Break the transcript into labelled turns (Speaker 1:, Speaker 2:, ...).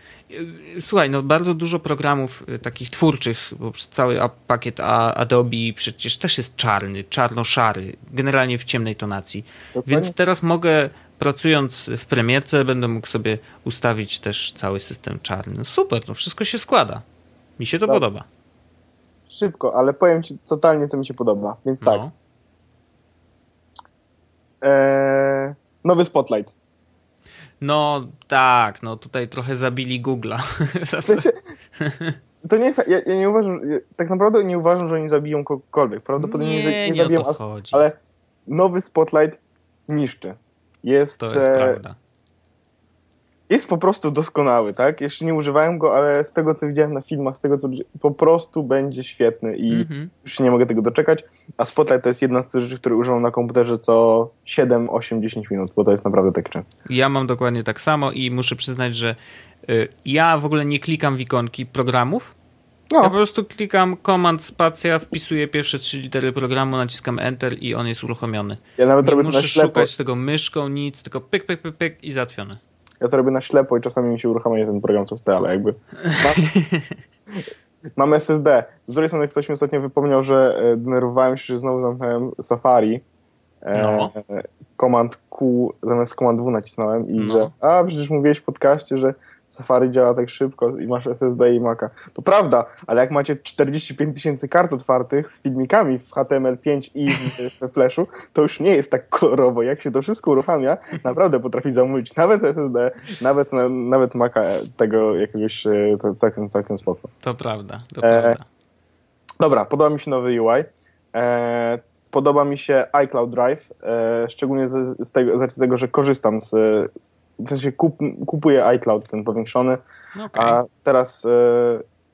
Speaker 1: Słuchaj, no bardzo dużo programów y, takich twórczych, bo cały pakiet Adobe przecież też jest czarny, czarno-szary, generalnie w ciemnej tonacji. Dokładnie. Więc teraz mogę pracując w premierce będę mógł sobie ustawić też cały system czarny. No super, to wszystko się składa. Mi się to
Speaker 2: Tak.
Speaker 1: podoba.
Speaker 2: Szybko, ale powiem ci totalnie, co mi się podoba. Więc tak.
Speaker 1: No.
Speaker 2: Eee, nowy Spotlight.
Speaker 1: no tak, no tutaj trochę zabili Google'a.
Speaker 2: W sensie, to nie jest, ja, ja nie uważam, tak naprawdę nie uważam, że oni zabiją kogokolwiek. Prawdopodobnie nie,
Speaker 1: nie, nie,
Speaker 2: nie zabiją, ale nowy Spotlight niszczy. Jest,
Speaker 1: To jest
Speaker 2: e,
Speaker 1: prawda.
Speaker 2: Jest po prostu doskonały, tak? Jeszcze nie używałem go, ale z tego, co widziałem na filmach, z tego, co po prostu będzie świetny i
Speaker 1: Mhm.
Speaker 2: już nie mogę tego doczekać. A Spotlight to jest jedna z tych rzeczy, które używam na komputerze co 7, 8, 10 minut, bo to jest naprawdę tak często.
Speaker 1: Ja mam dokładnie tak samo i muszę przyznać, że y, ja w ogóle nie klikam w ikonki programów. Ja po
Speaker 2: No,
Speaker 1: prostu klikam Command Spacja, wpisuję pierwsze trzy litery programu, naciskam Enter i on jest uruchomiony.
Speaker 2: ja nawet
Speaker 1: Nie
Speaker 2: robię
Speaker 1: muszę szukać tego myszką, nic, tylko pyk, pyk, pyk, pyk i załatwione.
Speaker 2: Ja to robię na ślepo i czasami mi się uruchamia ten program, co chcę, ale jakby... Mam, mam SSD. Z drugiej strony ktoś mi ostatnio wypomniał, że e, denerwowałem się, że znowu zamknąłem Safari. E,
Speaker 1: No.
Speaker 2: e, Command Q zamiast Command W nacisnąłem i
Speaker 1: No.
Speaker 2: że a przecież mówiłeś w podcaście, że Safari działa tak szybko i masz SSD i Maca. To prawda, ale jak macie 45 tysięcy kart otwartych z filmikami w HTML5 i w, Flashu, to już nie jest tak kolorowo. Jak się to wszystko uruchamia, naprawdę potrafi zamówić nawet SSD, nawet, na- nawet Maca tego jakiegoś e, całkiem, całkiem spoko.
Speaker 1: To prawda, to
Speaker 2: E,
Speaker 1: prawda.
Speaker 2: Dobra, podoba mi się nowy UI. E, podoba mi się iCloud Drive, e, szczególnie z, z, tego, z racji tego, że korzystam z. W sensie kup, kupuję iCloud, ten powiększony,
Speaker 1: No okej.
Speaker 2: a teraz e,